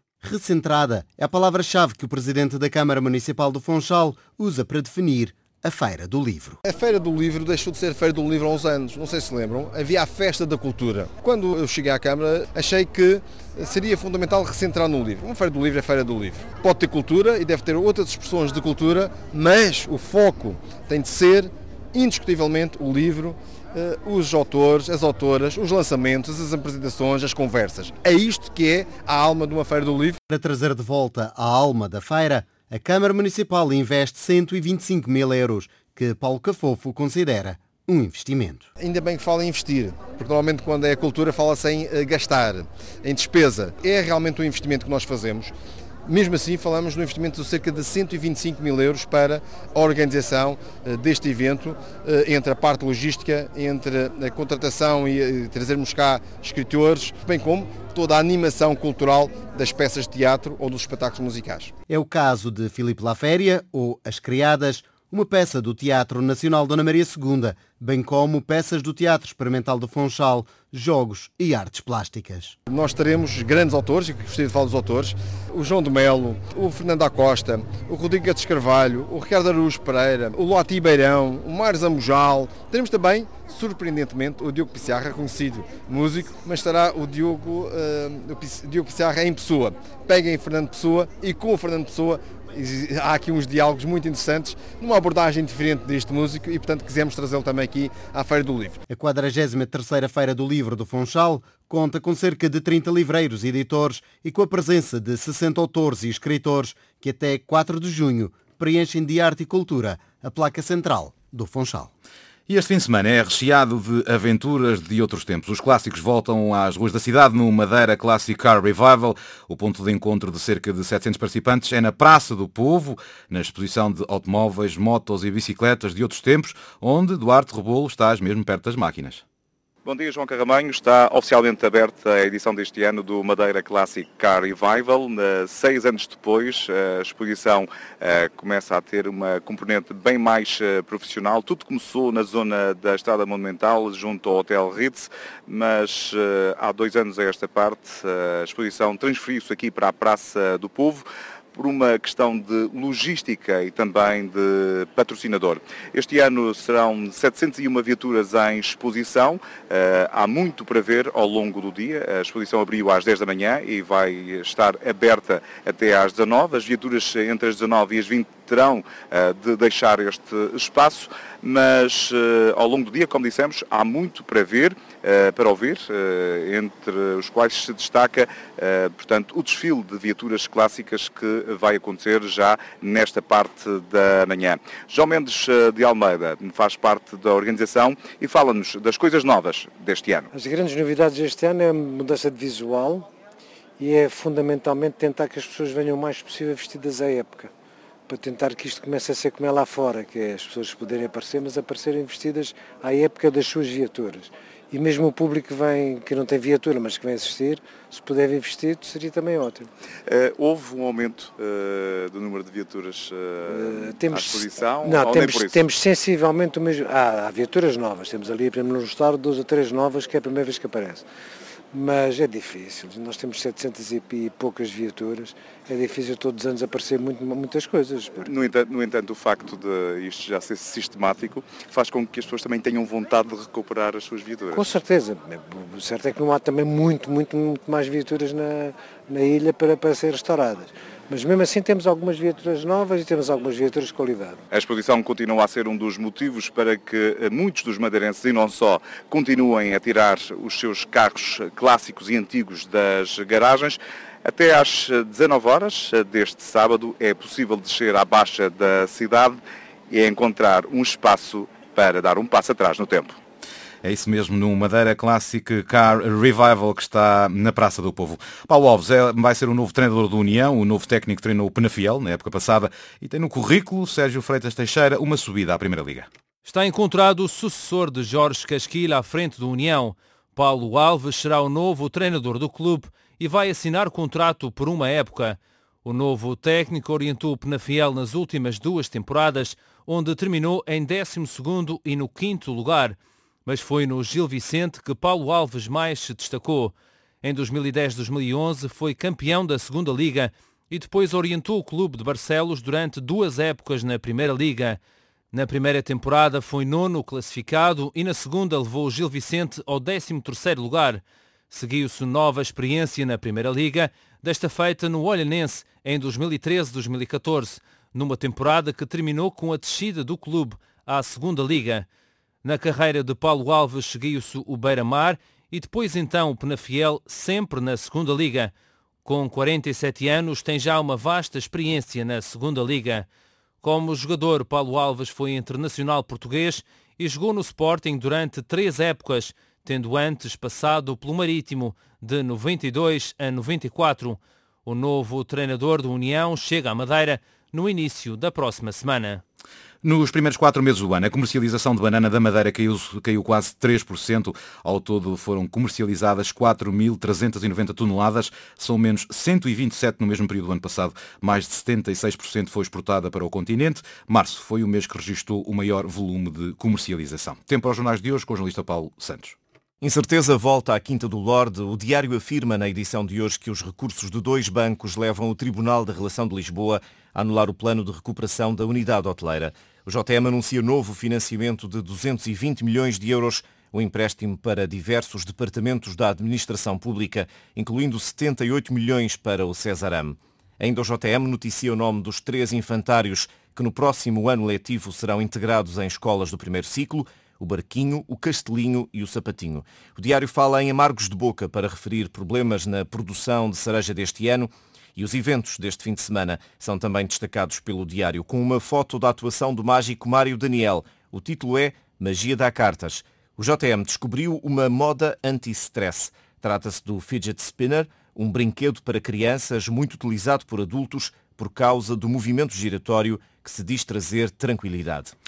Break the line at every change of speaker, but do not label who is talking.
Recentrada é a palavra-chave que o Presidente da Câmara Municipal do Funchal usa para definir a Feira do Livro.
A Feira do Livro deixou de ser Feira do Livro há uns anos, não sei se lembram, havia a Festa da Cultura. Quando eu cheguei à Câmara, achei que seria fundamental recentrar no livro. Uma Feira do Livro é Feira do Livro. Pode ter cultura e deve ter outras expressões de cultura, mas o foco tem de ser, indiscutivelmente, o livro eh, os autores, as autoras, os lançamentos, as apresentações, as conversas. É isto que é a alma de uma Feira do Livro.
Para trazer de volta a alma da feira, a Câmara Municipal investe 125 mil euros, que Paulo Cafofo considera um investimento.
Ainda bem que fala em investir, porque normalmente quando é a cultura fala-se em eh, gastar, em despesa. É realmente um investimento que nós fazemos mesmo assim, falamos no investimento de cerca de 125 mil euros para a organização eh, deste evento, eh, entre a parte logística, entre a contratação e trazermos cá escritores, bem como toda a animação cultural das peças de teatro ou dos espetáculos musicais.
É o caso de Filipe Laféria ou As Criadas, uma peça do Teatro Nacional Dona Maria II, bem como peças do Teatro Experimental do Funchal, jogos e artes plásticas.
Nós teremos grandes autores, e gostaria de falar dos autores, o João de Melo, o Fernando Acosta, o Rodrigo Gates Carvalho, o Ricardo Araújo Pereira, o Loti Beirão, o Mário Zamujal. Teremos também, surpreendentemente, o Diogo Pissarra, conhecido músico, mas estará o Diogo, uh, o Diogo Pissarra em Pessoa. Peguem Fernando Pessoa e com o Fernando Pessoa há aqui uns diálogos muito interessantes, numa abordagem diferente deste músico e, portanto, quisemos trazê-lo também aqui à Feira do Livro.
A 43ª Feira do Livro do Funchal conta com cerca de 30 livreiros e editores e com a presença de 60 autores e escritores que até 4 de junho preenchem de arte e cultura a placa central do Funchal.
E este fim de semana é recheado de aventuras de outros tempos. Os clássicos voltam às ruas da cidade no Madeira Classic Car Revival. O ponto de encontro de cerca de 700 participantes é na Praça do Povo, na exposição de automóveis, motos e bicicletas de outros tempos, onde Duarte Rebolo está mesmo perto das máquinas.
Bom dia, João Carramanho. Está oficialmente aberta a edição deste ano do Madeira Classic Car Revival. Seis anos depois, a exposição eh, começa a ter uma componente bem mais eh, profissional. Tudo começou na zona da Estrada Monumental, junto ao Hotel Ritz, mas eh, há dois anos a esta parte, a exposição transferiu-se aqui para a Praça do Povo por uma questão de logística e também de patrocinador. Este ano serão 701 viaturas em exposição. Uh, há muito para ver ao longo do dia. A exposição abriu às 10 da manhã e vai estar aberta até às 19. As viaturas entre as 19 e as 20 terão uh, de deixar este espaço, mas uh, ao longo do dia, como dissemos, há muito para ver, uh, para ouvir, entre os quais se destaca, portanto, o desfile de viaturas clássicas que vai acontecer já nesta parte da manhã. João Mendes de Almeida faz parte da organização e fala-nos das coisas novas deste ano.
As grandes novidades deste ano é a mudança de visual e é fundamentalmente tentar que as pessoas venham o mais possível vestidas à época para tentar que isto comece a ser como é lá fora, que é as pessoas poderem aparecer, mas aparecerem vestidas à época das suas viaturas. E mesmo o público que vem, que não tem viatura, mas que vem assistir, se puder vir vestido, seria também ótimo.
Uh, houve um aumento uh, do número de viaturas uh, temos, à exposição?
Não, temos, temos sensivelmente o mesmo. Ah, há viaturas novas, temos ali, por exemplo, no estado, duas ou três novas, que é a primeira vez que aparece mas é difícil. Nós temos 700 e poucas viaturas, é difícil todos os anos aparecer muito, muitas coisas.
No entanto, no entanto, o facto de isto já ser sistemático faz com que as pessoas também tenham vontade de recuperar as suas viaturas.
Com certeza. O certo é que não há também muito, muito, muito mais viaturas na, na ilha para, para ser restauradas. Mas mesmo assim temos algumas viaturas novas e temos algumas viaturas de qualidade.
A exposição continua a ser um dos motivos para que eh, muitos dos madeirenses e não só continuem a tirar os seus carros clássicos e antigos das garagens. Até às 19 horas deste sábado é possível descer à baixa da cidade e encontrar um espaço para dar um passo atrás no tempo.
É isso mesmo, no Madeira Classic Car Revival que está na Praça do Povo. Paulo Alves é, vai ser o novo treinador do União, o novo técnico que treinou o Penafiel na época passada e tem no currículo, Sérgio Freitas Teixeira, uma subida à Primeira Liga.
Está encontrado o sucessor de Jorge Casquilha à frente do União. Paulo Alves será o novo treinador do clube e vai assinar contrato por uma época. O novo técnico orientou o Penafiel nas últimas duas temporadas, onde terminou em 12º e no quinto lugar mas foi no Gil Vicente que Paulo Alves mais se destacou. Em 2010-2011 foi campeão da Segunda Liga e depois orientou o clube de Barcelos durante duas épocas na Primeira Liga. Na primeira temporada foi nono classificado e na segunda levou o Gil Vicente ao 13º lugar. Seguiu-se nova experiência na Primeira Liga, desta feita no Olhanense em 2013-2014, numa temporada que terminou com a descida do clube à Segunda Liga. Na carreira de Paulo Alves seguiu-se o Beira-Mar e depois então o Penafiel, sempre na segunda Liga. Com 47 anos, tem já uma vasta experiência na segunda Liga. Como jogador, Paulo Alves foi internacional português e jogou no Sporting durante três épocas, tendo antes passado pelo Marítimo de 92 a 94. O novo treinador do União chega à Madeira no início da próxima semana.
Nos primeiros quatro meses do ano, a comercialização de banana da Madeira caiu, caiu quase 3%. Ao todo foram comercializadas 4.390 toneladas, são menos 127 no mesmo período do ano passado. Mais de 76% foi exportada para o continente. Março foi o mês que registrou o maior volume de comercialização. Tempo aos jornais de hoje com o jornalista Paulo Santos.
Incerteza volta à Quinta do Lorde. O diário afirma na edição de hoje que os recursos de dois bancos levam o Tribunal da Relação de Lisboa anular o plano de recuperação da unidade hoteleira. O JM anuncia novo financiamento de 220 milhões de euros, um empréstimo para diversos departamentos da administração pública, incluindo 78 milhões para o Cesaram. Ainda o JM noticia o nome dos três infantários que no próximo ano letivo serão integrados em escolas do primeiro ciclo, o Barquinho, o Castelinho e o Sapatinho. O diário fala em amargos de boca para referir problemas na produção de cereja deste ano e os eventos deste fim de semana são também destacados pelo diário com uma foto da atuação do mágico Mário Daniel. O título é Magia dá cartas. O JM descobriu uma moda anti-stress. Trata-se do fidget spinner, um brinquedo para crianças muito utilizado por adultos por causa do movimento giratório que se diz trazer tranquilidade.